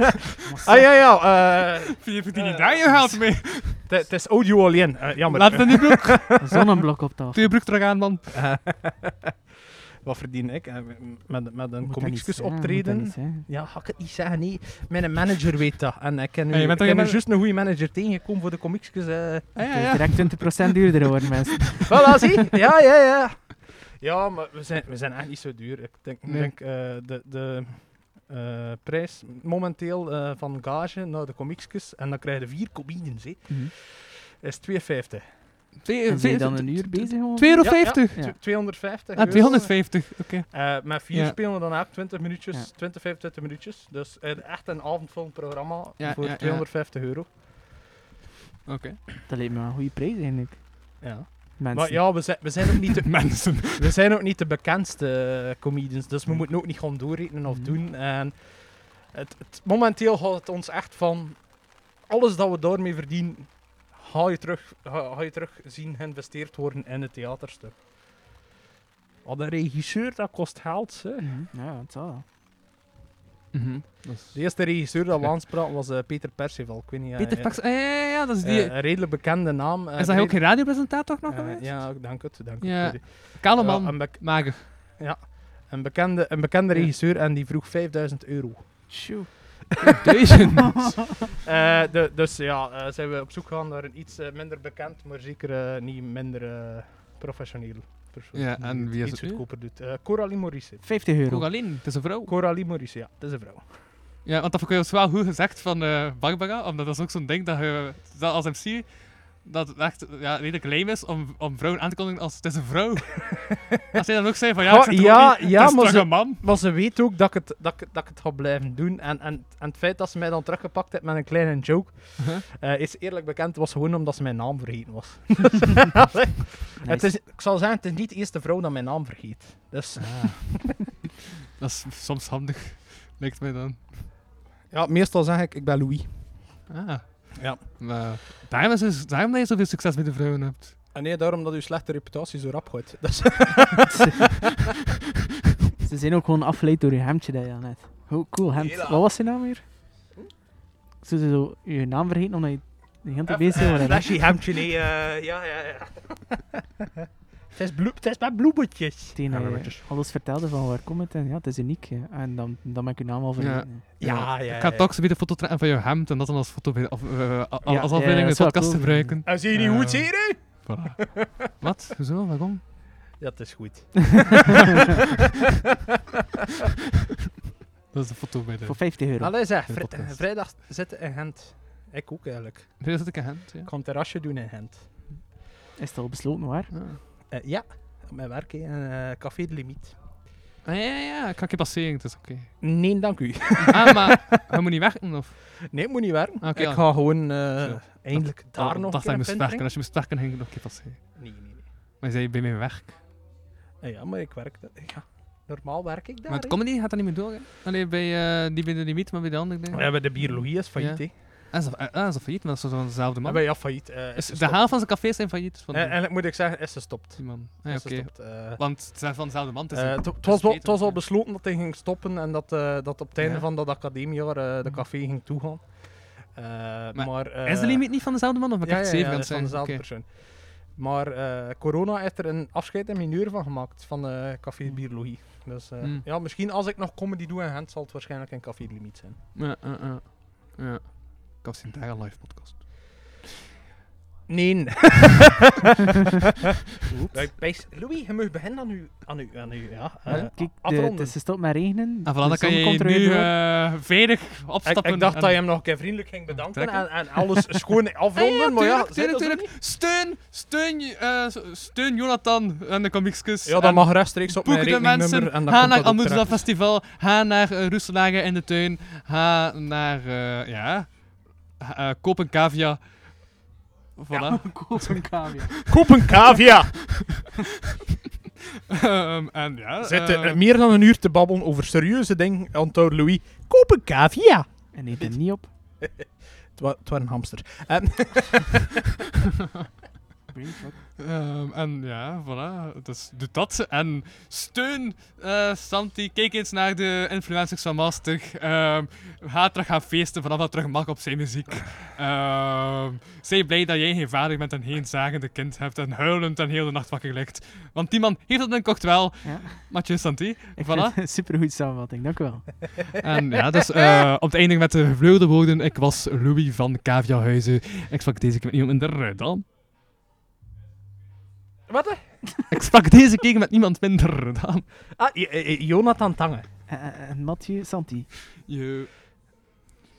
Ah ja, ja, eh, Wie verdien je Eh, daar je geld mee? het- het is audio alleen, eh, jammer. Laat me die broek, Zonneblok op tafel. doe je broek terug aan, man. Wat verdien ik? Eh, Met, met een Moet dat niet comicskus zijn, moet dat optreden? niet zijn. Ja, ga ik het niet zeggen, nee. Mijn manager weet dat. En ik ken nu, Ja, je ik bent toch ben je nu man- juist een goede manager tegengekomen voor de comicskus. eh. Ah, ja, Het ja. is Direct 20% duurder worden, mensen. Voilà, zie. Ja, ja, ja. Ja, maar we zijn, we zijn echt niet zo duur. Ik denk, ik Nee. denk eh, de, de eh, prijs momenteel eh, van gage naar de comicskus, en dan krijg je vier comedians, hè, Mhm. is 2,50. Twee- En ben je twee- dan een uur bezig? gewoon? 2,50 euro? Ja, ja. Ja. Tw- 250. Ah, euro. 250. Oké. dus. Eh, met vier Ja. spelen we dan ook 20 minuutjes, Ja. 20, 25 minuutjes. Dus eh, echt een avondfilmprogramma Ja, voor ja, ja. 250 euro. Dat lijkt me wel een goede prijs eigenlijk. Ja. Mensen. Maar ja, we zijn, we zijn ook niet de Mensen. We zijn ook niet de bekendste eh, comedians, dus we Hmm. moeten ook niet gaan doorrekenen of Hmm. doen. En het, het, momenteel gaat het ons echt van alles dat we daarmee verdienen, ga je terug, ga, ga je terug zien geïnvesteerd worden in het theaterstuk. Wat een Oh, regisseur, dat kost geld. Hè. Mhm. Ja, het zal wel. Mhm. De eerste regisseur dat we aanspraken was eh, Peter Perceval. Ik weet niet, eh, Peter eh, Pax. Ah, ja, ja, ja, dat is eh, die. een redelijk bekende naam. eh, is dat hij ook redelijk- geen radiopresentator nog eh, geweest? Ja, dank het. Dank Ja. het. Kale Ja, man, een, bek- mager. een bekende, een bekende Ja. regisseur en die vroeg 5000 euro. Tjoe. Duizend. Eh, de- dus ja, eh, zijn we op zoek gegaan naar een iets eh, minder bekend, maar zeker eh, niet minder eh, professioneel persoon. Ja, Die en wie is iets het nu? goedkoper doet. Eh, Coralie Morrisse. 50 euro. Coraline, het is een vrouw. Coralie Morrisse, ja, dat is een vrouw. Ja, want dat vond ik dus wel goed gezegd van eh, Barbara, omdat dat is ook zo'n ding dat je dat als MC dat het echt ja, redelijk lame is om, om vrouwen aan te kondigen als het is een vrouw. als jij dan ook zei van ja, Oh, ik zit er ja, ook niet, ja, het is maar toch ze- een man. Maar ze weet ook dat ik het, dat ik, het- dat ik het ga blijven doen. En, en, en het feit dat ze mij dan teruggepakt heeft met een kleine joke, Uh-huh. eh, is eerlijk bekend, was gewoon omdat ze mijn naam vergeten was. Nice. het is, ik zal zeggen, het is niet de eerste vrouw dat mijn naam vergeet. Dus Dat is soms handig, lijkt mij dan. ja, meestal zeg ik, ik ben Louis. Ah. Ja. Maar daarom, is dus, daarom dat je zoveel succes met de vrouwen hebt. En Ah, nee, daarom dat uw slechte reputatie zo rap gaat. Dat is- Ze zijn ook gewoon afgeleid door je hemdje dat je aan hebt. Hoe cool hemd. Hela. Wat was je naam weer? Ik zou ze zo je naam vergeten omdat je de hele tijd Even, bezig eh, bent. hè? flashy hemdje, nee. eh, ja, ja, ja. het, is bloe- het is met bloemetjes. Meteen, eh, alles vertelde van waar komt het en ja, het is uniek. hè. En dan, dan ben ik je naam al vergeten. hè. Ja, ja, Ik ga toch zo weer de foto trekken van je hemd en dat dan als foto bij de af, eh, a- Ja, als ja, afbeelding in dat de is wel podcast cool. gebruiken. En zie je niet hoe het Eh. hier hè? Voilà. Wat? Hoezo? Waarom? Dat is goed. Dat is de foto bij de... Voor 50 euro. Allee zeg, De vri- podcast. eh, vrijdag zitten in Gent. Ik ook eigenlijk. Nee, dat ik een hemd, ja. Ik ga een terrasje doen in Gent. Is het al besloten waar? Ah. Eh, ja, op mijn werk in Café de Limiet. Ah, ja, ja, ja. Ik ga je passeren, het is oké. Nee, dank u. ah, maar hij moet niet werken, of? Nee, het moet niet werken. Ah, oké, ik ja. ga gewoon eh, Zo. eindelijk daar Ik nog dacht een keer hij moest een dus werken. pint Als je moest werken, ging ik nog een keer passeren. drinken. Nee, nee, nee. Maar je zei, bij mijn werk. Eh, ja, maar ik werk... da- Ja. Normaal werk ik daar. maar het hè. comedy gaat dat niet meer door, hè? Allee, bij eh, die bij de limiet, maar bij de andere dingen. We hebben de bierlogie is failliet, Ja. hè. Ah, is dat- ah, dat is dat failliet, maar dat is zo'n dezelfde man. Maar ja, failliet. eh, is Dus ze de helft van zijn cafés zijn failliet. dus Van En die- eigenlijk moet ik zeggen, is ze stopt. die man. Ah, Is ja, ze oké. stopt, eh. Want het zijn van dezelfde man. Eh, Het is een- het- is Het was wel- het beter, was al ja. besloten dat hij ging stoppen en dat, eh, dat op het einde Ja. Mm. van dat academiejaar eh, de café ging toegaan. Eh, maar, eh, is de limiet niet van dezelfde man? Of ja, ik ja, heb het ja, zeven dat kan is van zijn? dezelfde Oké. persoon. Maar eh, corona heeft er een afscheid en mineur van gemaakt van eh Mm. Café Bierlogie. Dus eh, Hmm. ja, misschien als ik nog comedy doe in Gent, zal het waarschijnlijk een eh, Café de Limiet zijn. Ja, ja, ja. Ja. Ik was in daar een live podcast. Nee. Wij pijs- Louis, je mag beginnen aan u. Aan u, aan u ja. eh, Ja, Kijk, de, afronden. het is gestopt met regenen. En Ah, voilà, de dan kan zon je komt er nu weer door. eh veilig ik, opstappen. ik dacht en- dat je hem nog een keer vriendelijk ging bedanken Trekken. en, en alles schoon afronden, Ah, Ja, ja, maar ja, tuurlijk, zit tuurlijk, dat zo tuurlijk. Steun, steun, je- eh, s- steun Jonathan en de comicskus. niet? Ja, dat En mag rechtstreeks op mijn Boek de rekeningnummer mensen, en dan ga komt naar dat ook Amundsen terecht. Festival, ga naar uh, Roeselagen in de tuin, ga naar, eh, ja, eh, koop een cavia. Voilà. Koop een kabel. Koop een cavia! Ehm, en ja, Zit eh, meer dan een uur te babbelen over serieuze dingen, onthoud Louis. Koop een cavia! En neemt hem niet op. Het wa- het was een hamster. Brainfuck. Ehm, en ja, voilà. Dus doe dat. En steun eh, Santi. Kijk eens naar de influencers van Maastricht. Ehm, ga terug gaan feesten vanaf dat terug mag op zijn muziek. Ehm zij blij dat jij geen vader bent en geen zagende kind hebt en huilend en heel de nacht wakker ligt. Want die man heeft het dan kocht wel. Ja. Mathieu Santi. Ik Voilà. vind het een supergoed samenvatting, dank u wel. En ja, dus eh, om te eindigen met de gevleugelde woorden. Ik was Louis van Caviahuizen. Ik sprak deze keer met niemand minder eh, dan... Wat? hè? Ik sprak deze keer met niemand minder dan... Ah, J- eh, Jonathan Tange. En- en- En Eh, Mathieu Santi. Je...